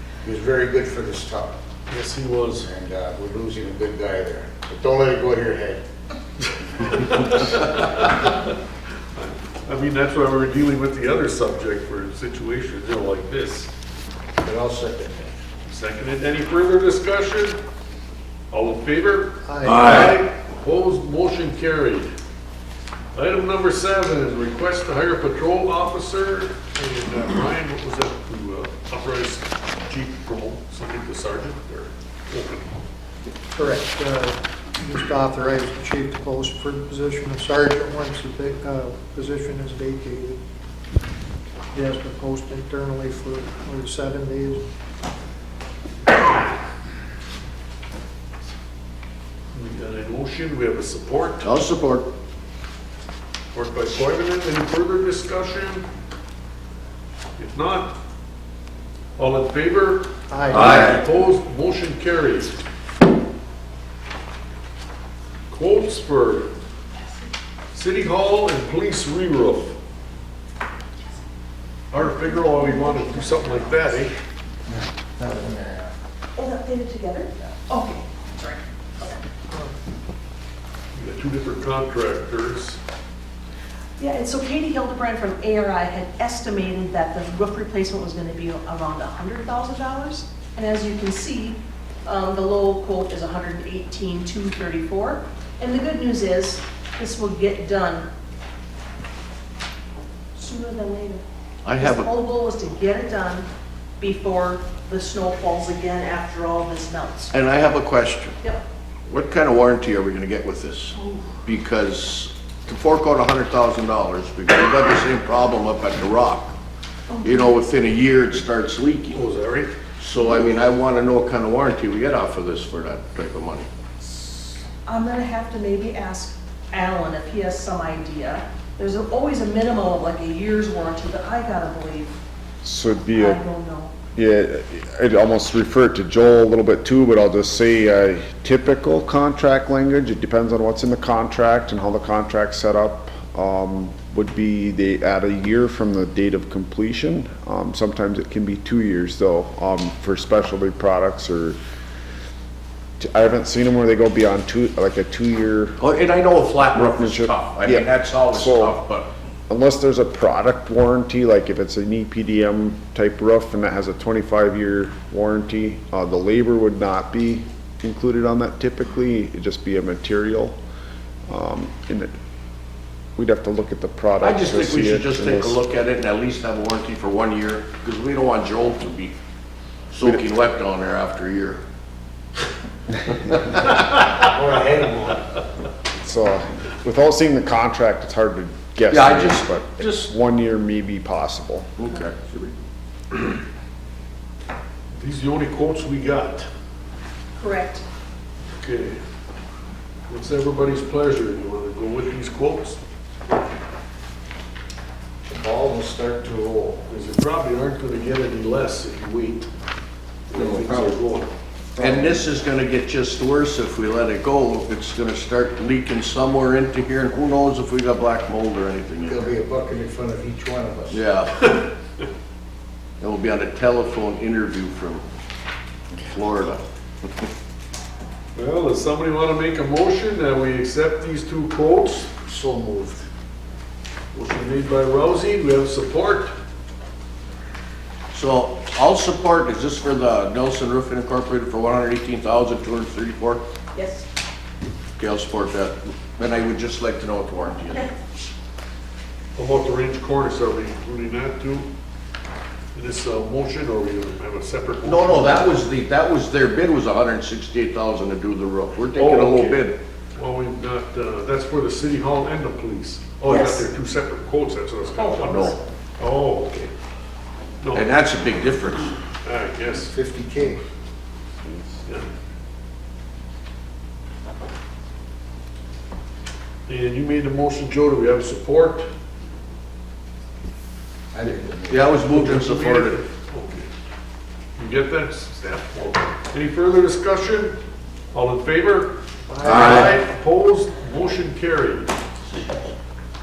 He was very good for this town, Yes, he was. and uh, we're losing a good guy there. But don't let it go to your head. I mean, that's why we're dealing with the other subject for situations, you know, like this. But I'll second that. Seconded, any further discussion? All in favor? Aye. Opposed, motion carried. Item number seven is request to hire a patrol officer, and uh, Ryan, what was that, to uh, uprise chief promote something to sergeant or open? Correct. Uh, Just authorize the chief to post for the position of sergeant once the va- uh, position is vacated. He has to post internally for for seven days. We got a motion, we have a support. I'll support. Worked by Coivinon, any further discussion? If not, all in favor? Aye. Opposed, motion carries. Quotes for City Hall and Police re-roof. Hard to figure out why we want to do something like that, eh? Is Oh, that dated together? Okay. We got two different contractors. Yeah, and so Katie Hildebrand from ARI had estimated that the roof replacement was gonna be around hundred thousand dollars. And as you can see, um, the low quote is 118,234. hundred and eighteen, two thirty-four. And the good news is, this will get done sooner than later. I have The a, whole goal is to get it done before the snow falls again after all this melts. and I have a question. Yep. What kind of warranty are we gonna get with this? Because to fork out a hundred thousand dollars, because we've got the same problem up at the Rock. You know, within a year, it starts leaking. Oh, is that right? So, I mean, I wanna know what kind of warranty we get off of this for that type of money. I'm gonna have to maybe ask Alan if he has some idea. There's always a minimum of like a year's warranty, but I gotta believe, So it'd I be, a- don't know. yeah, I'd almost refer it to Joel a little bit too, but I'll just say uh, typical contract language, it depends on what's in the contract and how the contract's set up, um, would be they add a year from the date of completion. Um, Sometimes it can be two years though, um, for specialty products or, I haven't seen them where they go beyond two, like a two-year Oh, And I know a flat roof is Workmanship. tough. I Yeah. mean, that's always So- tough, but unless there's a product warranty, like if it's an EPDM type roof and that has a twenty-five year warranty, uh, the labor would not be included on that typically, it'd just be a material. Um, and it, we'd have to look at the I product. just to think we see should it just and take a it's- look at it and at least have a warranty for one year, because we don't want Joel to be soaking wet down there after a year. Or I had him on. So, without seeing the contract, it's hard to guess. Yeah, I just- but just- One year may be possible. Okay. These are the only quotes we got. Correct. Okay. What's everybody's pleasure? You want to go with these quotes? The ball will start to roll. Because you probably aren't going to get any less if you wait. No, probably. And this is gonna get just worse if we let it go. It's gonna start leaking somewhere into here, and who knows if we got black mold or anything in There'll there. be a bucket in front of each one of us. Yeah. It will be on a telephone interview from Florida. Well, does somebody want to make a motion that we accept these two quotes? So moved. Motion made by Rousey, we have support. So I'll support, is this for the Nelson Roofing Incorporated for one hundred eighteen thousand, two hundred thirty-four? Yes. Okay, I'll support that. And I would just like to know what the warranty is. How about the range cornice, are we including that too? In this uh, motion, or we have a separate? motion? No, no, that was the, that was, their bid was hundred and sixty-eight thousand to do the roof. We're taking a Oh, low okay. bid. Well, we've got, uh, that's for the city hall and the police. Oh, you got Yes. their two separate quotes, that's what I was calling. No, Oh, okay. No, and that's a big difference. I guess, Fifty K. yeah. And you made the motion, Joe, do we have support? I didn't. Yeah, I was moved and supported. Okay. You get that, Steph? Okay. Any further discussion? All in favor? Opposed, motion carried. Oh,